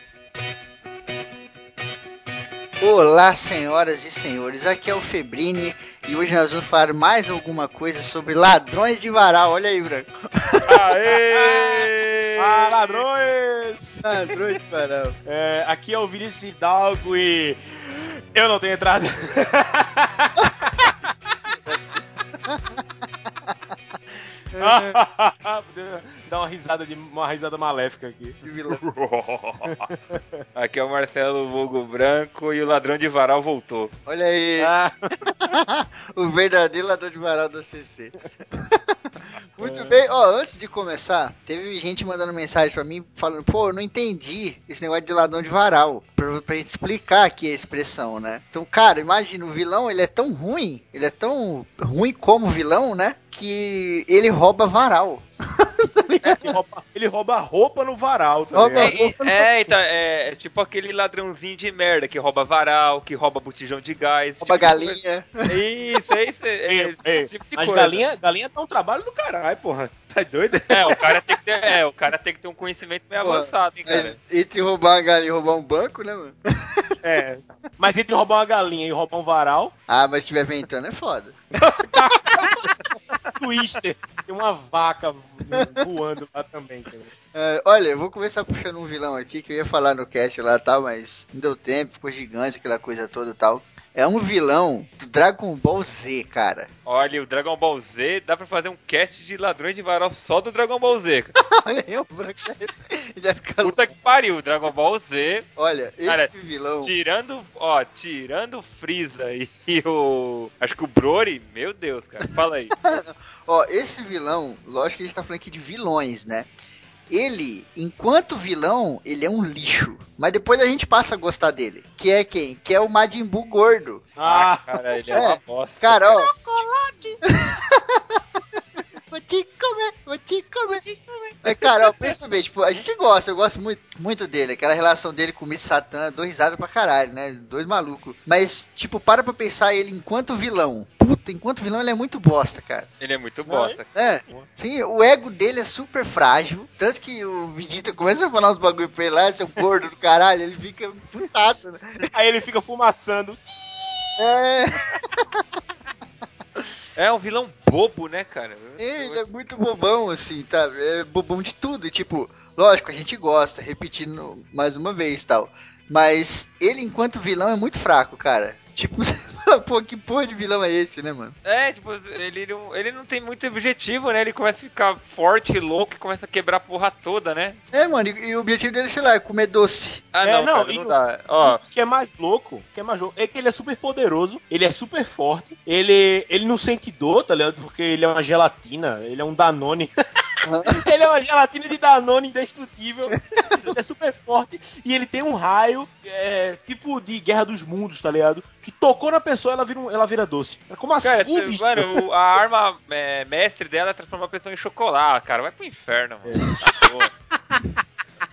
Olá, senhoras e senhores, aqui é o Febrini e hoje nós vamos falar mais alguma coisa sobre ladrões de varal. Olha aí, Branco. Aê! ah, ladrões! Ladrões de varal. É, aqui é o Vinícius Hidalgo e eu não tenho entrada. Dá uma risada de uma risada maléfica aqui. aqui é o Marcelo Vulgo Branco e o ladrão de varal voltou. Olha aí. Ah. o verdadeiro ladrão de varal do CC. Muito é. bem, ó, antes de começar, teve gente mandando mensagem pra mim falando, pô, eu não entendi esse negócio de ladrão de varal. Pra, pra gente explicar aqui a expressão, né? Então, cara, imagina, o vilão, ele é tão ruim, ele é tão ruim como vilão, né? Que ele rouba varal. ele, rouba, ele rouba roupa no varal. Tá rouba é, roupa é, então, é, é, tipo aquele ladrãozinho de merda que rouba varal, que rouba botijão de gás. Rouba tipo galinha. Isso, é isso. É, ei, esse tipo de mas coisa. galinha, galinha tá um trabalho do caralho, porra. Tá doido? É, o cara tem que ter, é, o cara tem que ter um conhecimento meio porra, avançado, hein, cara. Mas entre roubar uma galinha e roubar um banco, né, mano? É. Mas entre roubar uma galinha e roubar um varal. Ah, mas se estiver ventando é foda. Twister. Tem uma vaca voando lá também. Uh, olha, eu vou começar puxando um vilão aqui que eu ia falar no cast lá tal, mas não deu tempo, ficou gigante aquela coisa toda e tal. É um vilão do Dragon Ball Z, cara. Olha, o Dragon Ball Z dá pra fazer um cast de ladrões de varal só do Dragon Ball Z. Olha aí, o branco já fica Puta que pariu, Dragon Ball Z. Olha, esse cara, vilão. Tirando, ó, tirando o Freeza e o. Acho que o Broly, meu Deus, cara. Fala aí. ó, esse vilão, lógico que a gente tá falando aqui de vilões, né? Ele, enquanto vilão, ele é um lixo. Mas depois a gente passa a gostar dele. Que é quem? Que é o Majin Buu gordo. Ah, cara, ele é, é uma bosta. Cara, ó. Chocolate! vou te comer, vou te comer, te comer. Mas, cara, pensa bem, tipo, a gente gosta, eu gosto muito, muito dele. Aquela relação dele com o Miss Satan, dois risadas pra caralho, né? Dois malucos. Mas, tipo, para pra pensar ele enquanto vilão. Enquanto vilão ele é muito bosta, cara. Ele é muito bosta. É. Sim, o ego dele é super frágil. Tanto que o Vegeta começa a falar uns bagulho pra ele lá, seu gordo do caralho, ele fica putado, né? Aí ele fica fumaçando. É. É um vilão bobo, né, cara? Ele é muito bobão, assim, tá? É bobão de tudo. E, tipo, lógico, a gente gosta, repetindo mais uma vez tal. Mas ele, enquanto vilão, é muito fraco, cara. Tipo, pô, que porra de vilão é esse, né, mano? É, tipo, ele não, ele não tem muito objetivo, né? Ele começa a ficar forte e louco e começa a quebrar a porra toda, né? É, mano, e, e o objetivo dele, sei lá, é comer doce. Ah, é, não, não, cara, não dá. Ó. O que é mais louco, que é mais louco, é que ele é super poderoso, ele é super forte, ele, ele não sente dor, tá ligado? Porque ele é uma gelatina, ele é um Danone. ele é uma gelatina de Danone indestrutível. ele é super forte e ele tem um raio, é, tipo de Guerra dos Mundos, tá ligado? Que tocou na pessoa, ela vira, um, ela vira doce. Como cara, assim, bicho? Mano, a arma é, mestre dela é transformar a pessoa em chocolate, cara. Vai pro inferno, mano. É. Tá